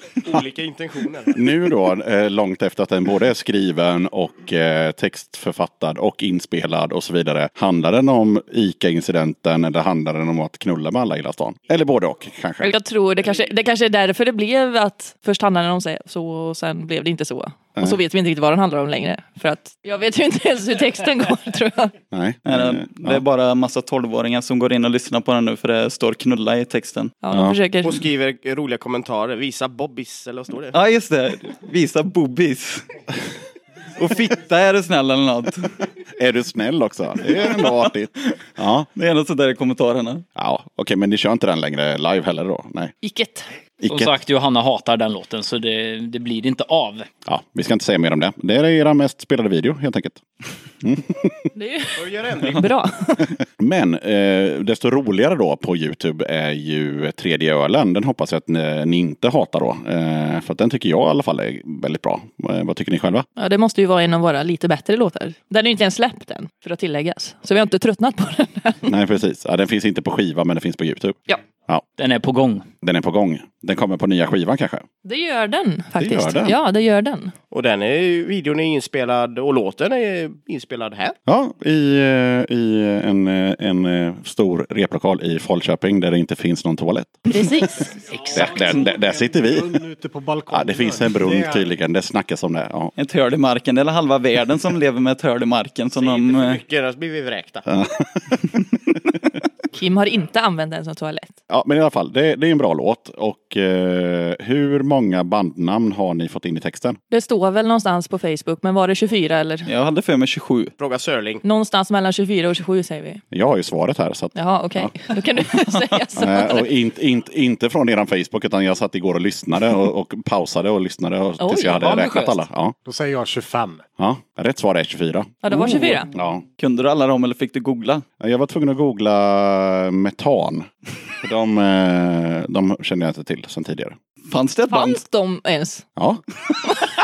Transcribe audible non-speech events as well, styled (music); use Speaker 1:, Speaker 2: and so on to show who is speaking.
Speaker 1: Olika intentioner.
Speaker 2: nu då, eh, långt efter att den både är skriven och eh, textförfattad och inspelad och så vidare. Handlar den om ICA-incidenten eller handlar den om att knulla med alla i hela stan? Eller både och kanske?
Speaker 3: Jag tror det kanske, det kanske är därför det blev att först handlade den om sig- så och sen blev det inte så. Och så vet vi inte riktigt vad den handlar om längre. För att jag vet ju inte ens hur texten går (laughs) tror jag.
Speaker 2: Nej.
Speaker 4: Nej,
Speaker 2: Eh,
Speaker 4: det, det är bara massa tolvåringar som går in och lyssnar på den nu för det står knulla i texten.
Speaker 3: Ja, de försöker.
Speaker 1: Och skriver roliga kommentarer. Visa Bobbis, eller vad står det?
Speaker 4: Ja just det, visa boobies. Och fitta är du snäll eller något.
Speaker 2: Är du snäll också? Det är ändå artigt. Ja,
Speaker 4: Det är något sånt där i kommentarerna.
Speaker 2: ja okej, men ni kör inte den längre live heller då? Nej.
Speaker 3: Icket.
Speaker 5: Som
Speaker 2: Icke.
Speaker 5: sagt, Johanna hatar den låten så det, det blir inte av.
Speaker 2: Ja, vi ska inte säga mer om det. Det är era mest spelade video helt enkelt. Mm.
Speaker 3: Det är bra.
Speaker 2: (laughs) Men eh, desto roligare då på Youtube är ju tredje ölen. Den hoppas jag att ni, ni inte hatar då. Eh, för att den tycker jag i alla fall är väldigt bra. Eh, vad tycker
Speaker 3: (laughs)
Speaker 2: ni själva?
Speaker 3: Ja, det måste ju vara en av våra lite bättre låtar. Den är ju inte ens släppt än, för att tilläggas. Så vi har inte tröttnat på den än.
Speaker 2: Nej, precis. Ja, den finns inte på skiva, men den finns på Youtube.
Speaker 3: Ja,
Speaker 5: Den är på gång.
Speaker 2: Den är på gång. Den kommer på nya skivan kanske.
Speaker 3: det gör den faktiskt.
Speaker 2: gör den.
Speaker 3: Ja, det gör den.
Speaker 1: Och den är, ju- videon är inspelad och låten är inspelad här.
Speaker 2: Ja, i, eh, i en, eh, en eh, stor replokal i Falköping där det inte finns någon toalett.
Speaker 3: Precis.
Speaker 2: Där, där, där, där sitter vi.
Speaker 6: Ute på balkongen.
Speaker 2: Ja, det finns en brunn tydligen. Det snackas om det. Ja.
Speaker 4: Ett hörd i marken. Eller halva världen som lever med ett hörd i marken. Som
Speaker 1: Inte
Speaker 4: de,
Speaker 1: för
Speaker 4: eh,
Speaker 1: mycket, annars blir vi vräkta.
Speaker 3: Kim har inte använt den som toalett.
Speaker 2: Ja, men i alla fall, det, det är en bra låt. Och eh, hur många bandnamn har ni fått in i texten?
Speaker 3: Det står väl någonstans på Facebook, men var det 24 eller?
Speaker 4: jag hade för mig 27.
Speaker 1: Fråga Sörling.
Speaker 3: Någonstans mellan 24 och 27 säger vi.
Speaker 2: Jag har ju svaret här. Så att,
Speaker 3: Jaha, okej. Då kan du (laughs) säga så.
Speaker 2: eh, och inte, inte, inte från eran Facebook, utan jag satt igår och lyssnade och, och pausade och lyssnade och, tills
Speaker 3: Oj,
Speaker 2: jag hade
Speaker 5: vad
Speaker 2: räknat
Speaker 5: ambitiöst.
Speaker 2: alla. Ja,
Speaker 6: Då säger jag 25.
Speaker 2: ja. Rätt svar är 24.
Speaker 3: Ja, det var 24.
Speaker 2: Ja.
Speaker 4: Kunde du alla dem eller fick du googla?
Speaker 2: Jag var tvungen att googla metan. För de, eh, de kände jag inte till sedan tidigare.
Speaker 4: Fanns det ett band?
Speaker 3: Fanns de ens?
Speaker 2: Ja.